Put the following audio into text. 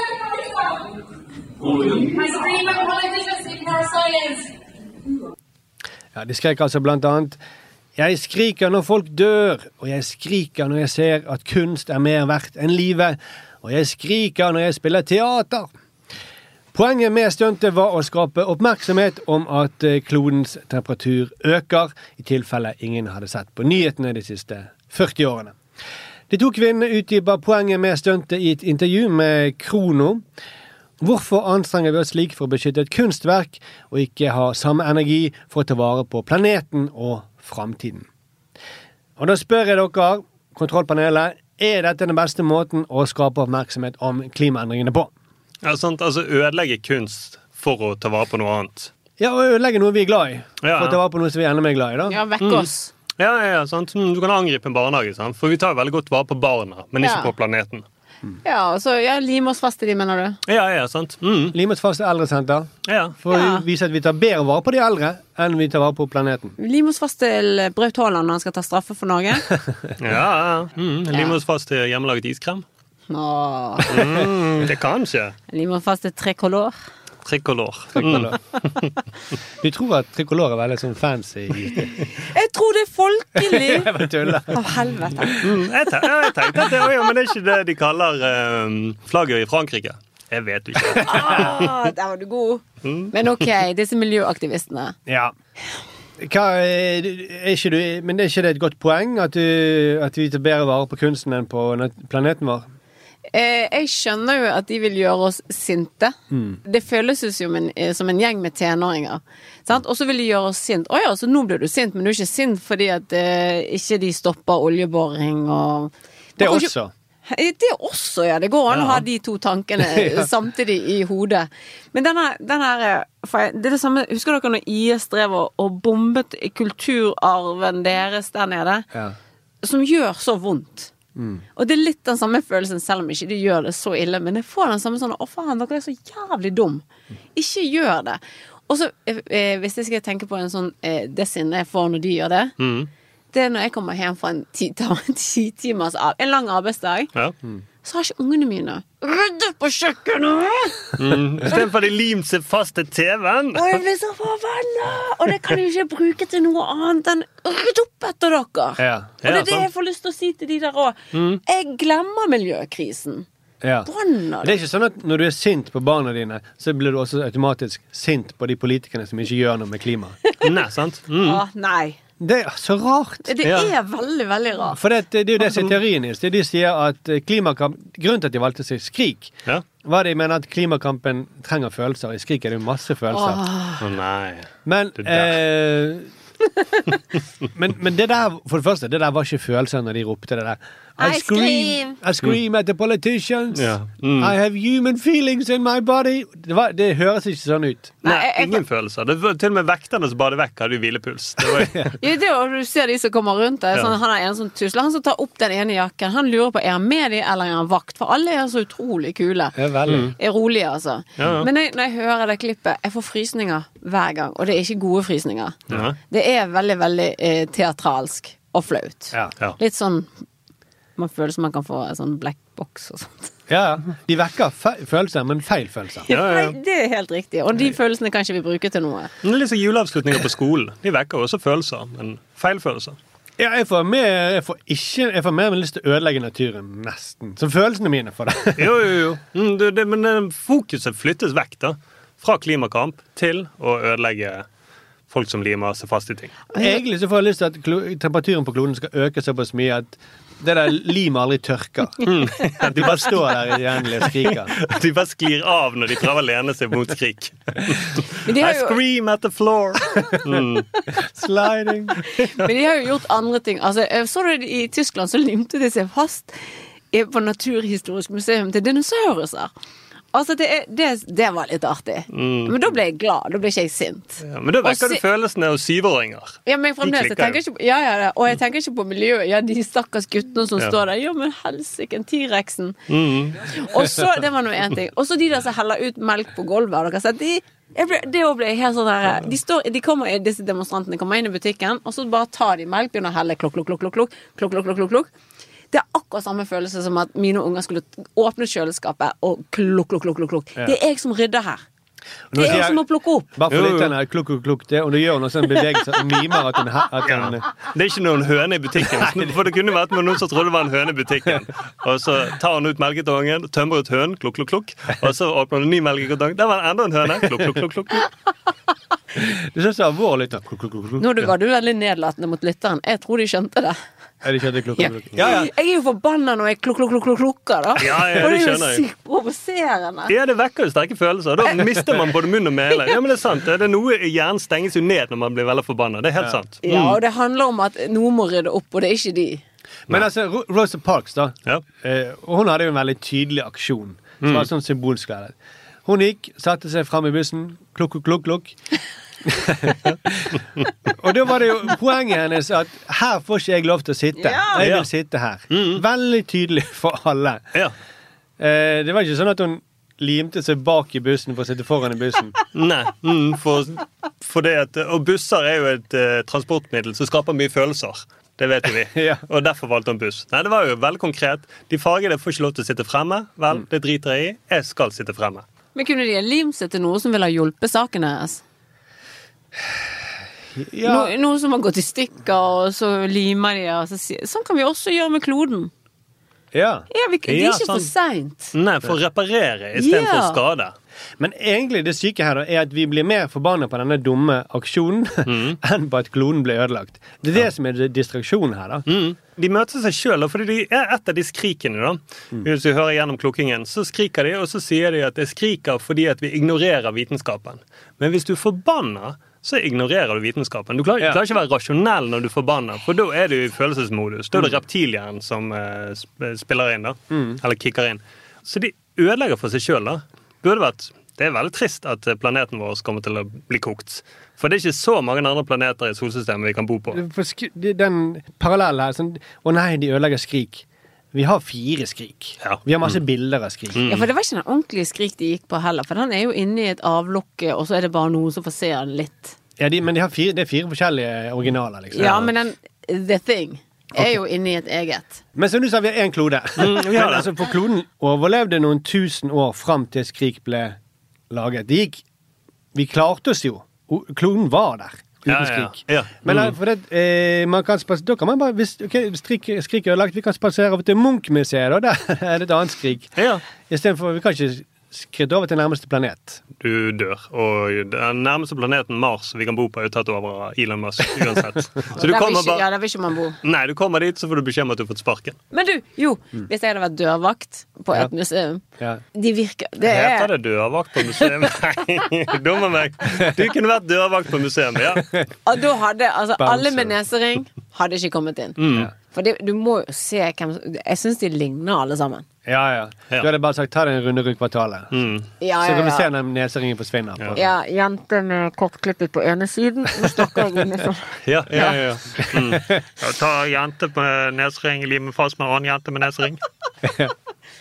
Ja, De skrek altså blant annet Jeg skriker når folk dør, og jeg skriker når jeg ser at kunst er mer verdt enn livet, og jeg skriker når jeg spiller teater. Poenget med stuntet var å skape oppmerksomhet om at eh, klodens temperatur øker, i tilfelle ingen hadde sett på nyhetene de siste 40 årene. De to kvinnene utdypa poenget med stuntet i et intervju med Krono. Hvorfor anstrenger vi oss slik for å beskytte et kunstverk, og ikke ha samme energi for å ta vare på planeten og framtiden? Og da spør jeg dere, kontrollpanelet, er dette den beste måten å skape oppmerksomhet om klimaendringene på? Ja, sant? Altså ødelegge kunst for å ta vare på noe annet. Ja, og ødelegge noe vi er glad i. Ja. For å ta vare på noe som vi er enda mer glad i. da. Ja, vekk oss. Ja, ja, ja, sant? Mm, Du kan angripe en barnehage, sant? for vi tar veldig godt vare på barna, men ikke Ja. på planeten. Ja, og så ja, Lim oss fast i de, mener du? Ja, ja, sant? Mm. Lim oss fast til eldresenter. Ja. For å Ja. vise at vi tar bedre vare på de eldre enn vi tar vare på planeten. Lim oss fast til Braut Haaland når han skal ta straffe for Norge. Ja, ja. Mm. Lim oss fast til hjemmelaget iskrem. Åh. Mm, det kan fast til tricolor. Tricolor. Tricolor. Du tror at tricolor er veldig sånn fancy? Jeg tror det er folkelig! Jeg bare tuller. Å, helvete. Mm, jeg, te jeg tenkte at det, òg, men det er ikke det de kaller um, flagget i Frankrike. Jeg vet ikke. Ah, der var du god. Men ok, disse miljøaktivistene. Ja. Hva, er er ikke du, men er ikke det et godt poeng at, du, at vi tar bedre vare på kunsten enn på planeten vår? Eh, jeg skjønner jo at de vil gjøre oss sinte. Mm. Det føles jo som en, eh, som en gjeng med tenåringer. Og så vil de gjøre oss sint. Å ja, så nå blir du sint, men du er ikke sint fordi at eh, ikke de stopper oljeboring og Det er også. Det også, ja. Det går an å ha de to tankene Ja. samtidig i hodet. Men denne, her eh, Det er det samme Husker dere når IS drev og bombet kulturarven deres der nede? Ja. Som gjør så vondt. Mm. Og det er litt den samme følelsen, selv om ikke de gjør det så ille. Men jeg får den samme sånn Å, faen, dere er så jævlig dum. Ikke gjør det. Og så, eh, eh, hvis jeg skal tenke på en sånn eh, det sinnet jeg får når de gjør det, Mm. det er når jeg kommer hjem fra en ti, ti timers En lang arbeidsdag, Ja. så har ikke ungene mine ryddet på kjøkkenet! Mm. Istedenfor de limt seg fast til TV-en. Og jeg blir så forbanna! Og det kan jeg ikke bruke til noe annet enn rydd opp etter dere! Ja. Og det er det jeg får lyst til å si til de der òg. Mm. Jeg glemmer miljøkrisen. Ja. brenner Det er ikke sånn at når du er sint på barna dine, så blir du også automatisk sint på de politikerne som ikke gjør noe med klimaet. Nei, sant? Å, nei. Det er så rart. Det er veldig, veldig rart. For det, det er jo det som er teorien deres. Det er De sier at eh, klimakamp Grunnen til at de valgte seg Skrik, var at de mener at klimakampen trenger følelser. I Skrik er det jo masse følelser. Å nei. Men, Det eh, men, men det der, for det første, det der var ikke følelser når de ropte det der. I I scream. I scream at the politicians. Yeah. Mm. I have human feelings in my body. Det, var, det høres ikke sånn ut. Nei, ingen følelser. Det var til og med vekterne som bader vekk, hadde jo hvilepuls. Det var, det du ser de som kommer rundt deg. Sånn, Ja. han er en som tusler. Han som tar opp den ene jakken. Han lurer på er han med de, eller er han vakt. For alle er så utrolig kule. Ja. Mm. Er rolige, altså. Ja, ja. Men jeg, når jeg hører det klippet, jeg får frysninger hver gang. Og det er ikke gode frysninger. Ja. Det er veldig, veldig eh, teatralsk og flaut. Ja. Litt sånn Man føler som man kan få en sånn black box og sånt. Ja, de vekker følelser, men feil følelser. Nei, det er helt riktig. Og de følelsene kan ikke vi bruke til noe. Det er litt som juleavslutninger på skolen. De vekker også følelser, men feil følelser. Ja, jeg får mer, jeg får ikke, jeg får mer lyst til å ødelegge naturen, nesten. Som følelsene mine for det. Jo, jo, jo. Mm, det, det, men eh, fokuset flyttes vekk, da. Fra klimakamp til å ødelegge folk som limer seg fast i ting. Egentlig så får jeg lyst til at temperaturen på kloden skal øke såpass mye at det der limet aldri tørker. At de bare står der i og skriker. De bare sklir av når de prøver å lene seg mot skrik. Men I jo, scream at the floor. Mm. Sliding. men de har jo gjort andre ting. Altså, jeg så du I Tyskland så limte de seg fast på Naturhistorisk museum til dinosauruser. Altså, det, det, det var litt artig. Mm. Men da ble jeg glad. Da ble ikke jeg sint. Ja, men da vekker du følelsen av syvåringer. Ja, men jeg fremdeles, jeg tenker ikke på, ja, ja, og jeg tenker ikke på miljøet. Ja, de stakkars guttene som står der. Ja, men helsike, T-rexen. Mm. Og så, det var nå én ting. Og så de der som heller ut melk på gulvet. Dere har sett de ble, det ble helt sånn der, de, står, de kommer, Disse demonstrantene kommer inn i butikken, og så bare tar de melk, begynner å helle klokk, klokk, klok, klokk, klokk, klokk, klokk, klokk, klokk, klokk, det er akkurat samme følelse som at mine unger skulle åpne kjøleskapet og klukk, klukk, klukk. klokk. Ja. Det er jeg som rydder her. Det er jeg jeg- som må plukke opp. Bare for litt jo. lytterne, klukk, klukk, klukk, det, og du gjør noe sånn bevegelse og mimer at den, at Ja. Det er ikke noen høne i butikken. For det kunne vært med noen som trodde det var en høne i butikken. Og så tar han ut melkekartongen, tømmer ut hønen, klukk, klukk, klukk. Og så åpner han en ny melkekartong. Der var det enda en høne. Klukk, klukk, klukk, klukk. Du syns det var alvorlig. Klukk, klukk, klukk, klukk. Nå var du veldig nedlatende mot lytteren. Jeg tror de skjønte det. Er det ikke at det er klukk, Ja. Ja, ja. Jeg er jo forbanna når jeg klukk, klukk, klukk, klukk, klukker, da. Ja, ja, det det er jo sykt provoserende. Ja, det vekker jo sterke følelser. Da mister man både munn og mæle. Ja, men det er sant. Det er noe Hjernen stenges jo ned når man blir veldig forbanna. Det er helt sant. Ja, Mm. og det handler om at noen må rydde opp, og det er ikke de. Men altså, Rosa Parks, da. Eh, hun hadde jo en veldig tydelig aksjon. Som Mm. var sånn symbolsk. Hun gikk, satte seg fram i bussen. Klukk, klukk, klukk, og da var det jo poenget hennes at her får ikke jeg lov til å sitte. Ja. Jeg vil sitte her. Veldig tydelig for alle. Ja. Eh, det var ikke sånn at hun limte seg bak i bussen for å sitte foran i bussen. Nei. Mm, for, for det at, og busser er jo et eh, transportmiddel som skaper mye følelser. Det vet jo vi. Ja. Og derfor valgte hun buss. Nei, Det var jo veldig konkret. De fargede får ikke lov til å sitte fremme. Vel, det driter jeg i. Jeg skal sitte fremme. Men kunne de ha limt seg til noe som ville ha hjulpet saken deres? Ja. No, noe som har gått i stykker, og så limer de og så sier Sånn kan vi også gjøre med kloden. Ja. Ja, vi, det er Ja, ikke for seint. Nei, for å reparere istedenfor Ja. å skade. Men egentlig det syke her da, er at vi blir mer forbanna på denne dumme aksjonen enn på at kloden ble ødelagt. Det er det som er distraksjonen her. da. Mm. De møter seg sjøl, fordi de er et av de skrikene. da. Hvis du hører gjennom klukkingen, så skriker de, og så sier de at de skriker fordi at vi ignorerer vitenskapen. Men hvis du er forbanna, så ignorerer du vitenskapen. Du klarer, Ja. klarer ikke å være rasjonell når du er forbanna, for da er du i følelsesmodus. Da er det reptilhjernen som uh, spiller inn, da. Eller kicker inn. Så de ødelegger for seg sjøl, da. Burde vært Det er veldig trist at eh, planeten vår kommer til å bli kokt. For det er ikke så mange andre planeter i solsystemet vi kan bo på. Den parallellen her sånn, Å nei, de ødelegger Skrik. Vi har fire Skrik. Ja. Vi har masse bilder av Skrik. Ja, for det var ikke den ordentlige skrik de gikk på heller, for den er jo inne i et avlukke, og så er det bare noen som får se den litt. Ja, de, men de har fire, det er fire forskjellige originaler, liksom. Ja, men den The Thing er jo inne i et eget. Men som du sa, vi har én klode. Mm, Men altså, for kloden overlevde noen tusen år fram til Skrik ble laget. Det gikk Vi klarte oss jo. Kloden var der. Uten Ja, ja, skrik. ja. Men Mm. for det, eh, man kan spasere, da kan man bare hvis, okay, skrik, skrik er ødelagt, vi kan spasere over til Munch-museet, da. Der er det et annet skrik. Ja. Istedenfor Vi kan ikke skritte over til nærmeste planet. Du dør. Og den nærmeste planeten Mars vi kan bo på, er tatt over av Elon Musk uansett. Så du kommer ikke, ja, der vil ikke man bo. Nei, du kommer dit, så får du beskjed om at du har fått sparken. Men du, jo, Mm. hvis jeg hadde vært dørvakt på Ja. et museum Ja. De virker Det Heter er det dørvakt på museum? Nei, dummer meg. Du kunne vært dørvakt på museum, ja. Og da hadde altså Bouncer. alle med nesering hadde ikke kommet inn. Mm. Ja. For det, du må jo se hvem Jeg syns de ligner alle sammen. Ja, ja. Du hadde bare sagt ta deg en runde rundt kvartalet. Ja, Så ja, kan du se når neseringen forsvinner. på- Ja, jente med kortklippet på ene siden. og stokker jeg inn sånn. Ja, ja, ja. Mm. Ja, ta jente med nesering, lime fast med annen jente med nesering.